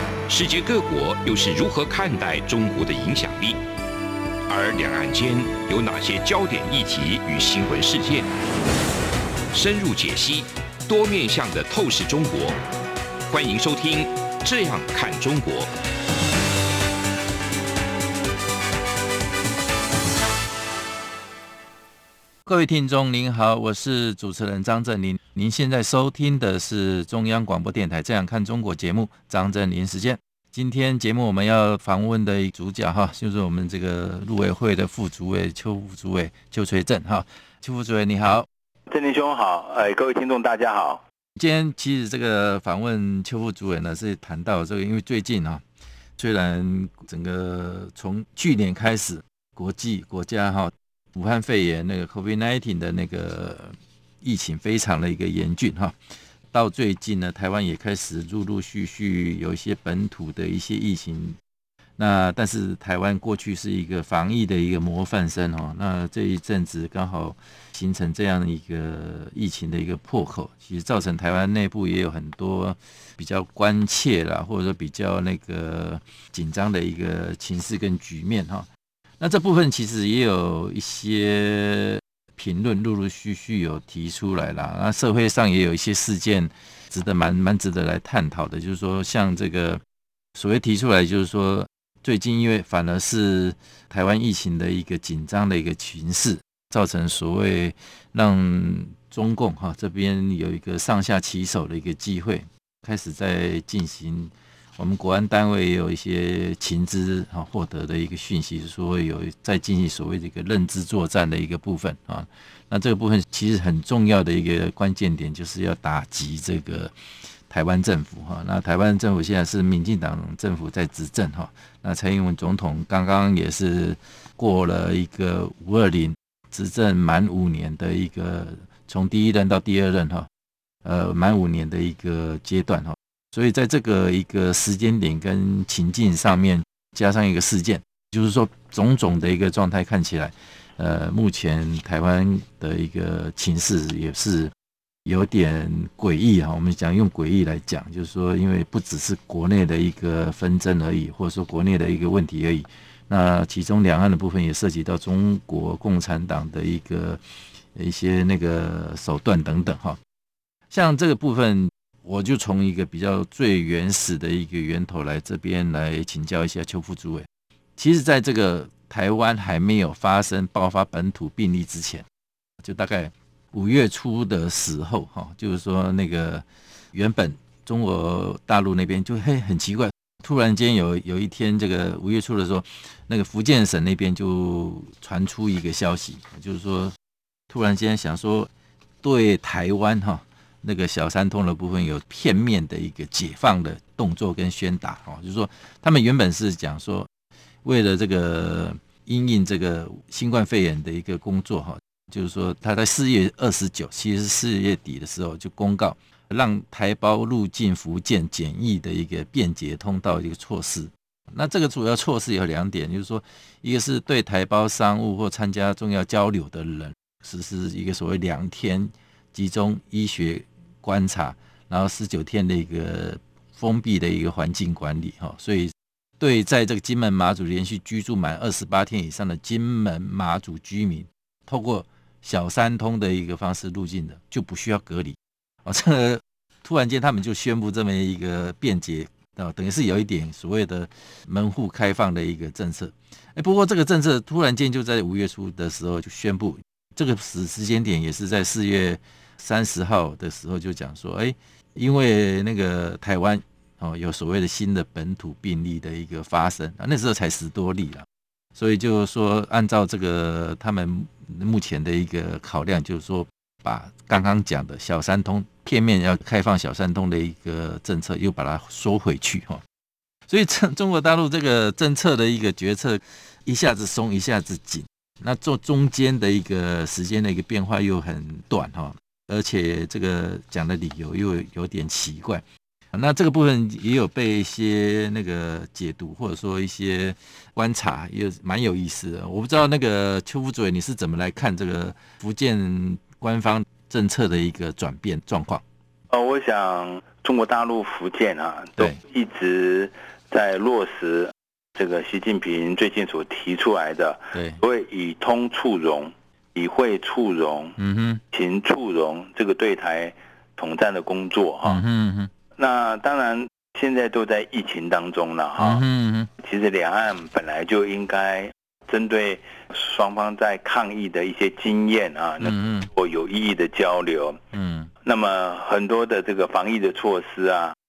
世界各国又是如何看待中国的影响力？而两岸间有哪些焦点议题与新闻事件？深入解析，多面向的透视中国。欢迎收听《这样看中国》。各位听众您好，我是主持人张振林。您现在收听的是中央广播电台《这样看中国》节目，张振林时间。今天节目我们要访问的主角哈，就是我们这个陆委会的副主委邱副主委邱垂正哈。邱副主委你好，振林兄好，哎，各位听众大家好。今天其实这个访问邱副主委呢，是谈到这个，因为最近啊，虽然整个从去年开始，国际国家哈、武汉肺炎那个 COVID-19 的那个疫情非常的一个严峻哈。到最近呢，台湾也开始陆陆续续有一些本土的一些疫情。那但是台湾过去是一个防疫的一个模范生哦，那这一阵子刚好形成这样一个疫情的一个破口，其实造成台湾内部也有很多比较关切啦，或者说比较那个紧张的一个情势跟局面哈、那这部分其实也有一些评论陆陆续续有提出来啦，那社会上也有一些事件值得蛮蛮值得来探讨的，就是说像这个所谓提出来，就是说最近因为反而是台湾疫情的一个紧张的一个情势，造成所谓让中共哈这边有一个上下其手的一个机会，开始在进行我们国安单位也有一些情资啊获得的一个讯息，是说有在进行所谓的一个认知作战的一个部分啊。那这个部分其实很重要的一个关键点，就是要打击这个台湾政府哈。那台湾政府现在是民进党政府在执政哈。那蔡英文总统刚刚也是过了一个五二零执政满五年的一个，从第一任到第二任哈，呃，满五年的一个阶段哈。所以在这个一个时间点跟情境上面，加上一个事件，就是说种种的一个状态看起来，呃，目前台湾的一个情势也是有点诡异哈。我们讲用诡异来讲，就是说，因为不只是国内的一个纷争而已，或者说国内的一个问题而已，那其中两岸的部分也涉及到中国共产党的一个一些那个手段等等哈。像这个部分，我就从一个比较最原始的一个源头来这边来请教一下邱副主委。其实，在这个台湾还没有发生爆发本土病例之前，就大概五月初的时候，哈，就是说那个原本中国大陆那边就嘿很奇怪，突然间有有一天，这个五月初的时候，那个福建省那边就传出一个消息，就是说突然间想说对台湾哈那个小三通的部分有片面的一个解放的动作跟宣达哦，就是说他们原本是讲说为了这个因应这个新冠肺炎的一个工作哈，就是说他在四月二十九，其实是四月底的时候就公告，让台胞入境福建简易的一个便捷通道一个措施。那这个主要措施有两点，就是说，一个是对台胞商务或参加重要交流的人实施一个所谓两天集中医学观察，然后十九天的一个封闭的一个环境管理哈，所以对在这个金门马祖连续居住满二十八天以上的金门马祖居民，透过小三通的一个方式入境的，就不需要隔离。哦，这个突然间他们就宣布这么一个便捷啊，等于是有一点所谓的门户开放的一个政策。哎，不过这个政策突然间就在五月初的时候就宣布，这个时时间点也是在四月三十号的时候就讲说，哎，因为那个台湾哦有所谓的新的本土病例的一个发生啊，那时候才十多例啦，所以就是说按照这个他们目前的一个考量，就是说把刚刚讲的小三通片面要开放小三通的一个政策，又把它缩回去哈、哦。所以中中国大陆这个政策的一个决策一下子松一下子紧，那做中间的一个时间的一个变化又很短哈、哦，而且这个讲的理由又有点奇怪。那这个部分也有被一些那个解读，或者说一些观察，也蛮有意思的。我不知道那个邱副主任你是怎么来看这个福建官方政策的一个转变状况？呃，我想中国大陆福建啊，都对一直在落实这个习近平最近所提出来的对，所谓以通促融、以惠促融、嗯哼，情促融这个对台统战的工作哈、嗯哼嗯哼，那当然，现在都在疫情当中了哈、嗯哼嗯哼，其实两岸本来就应该针对双方在抗疫的一些经验啊，那嗯哼做有意义的交流。嗯那么很多的这个防疫的措施啊，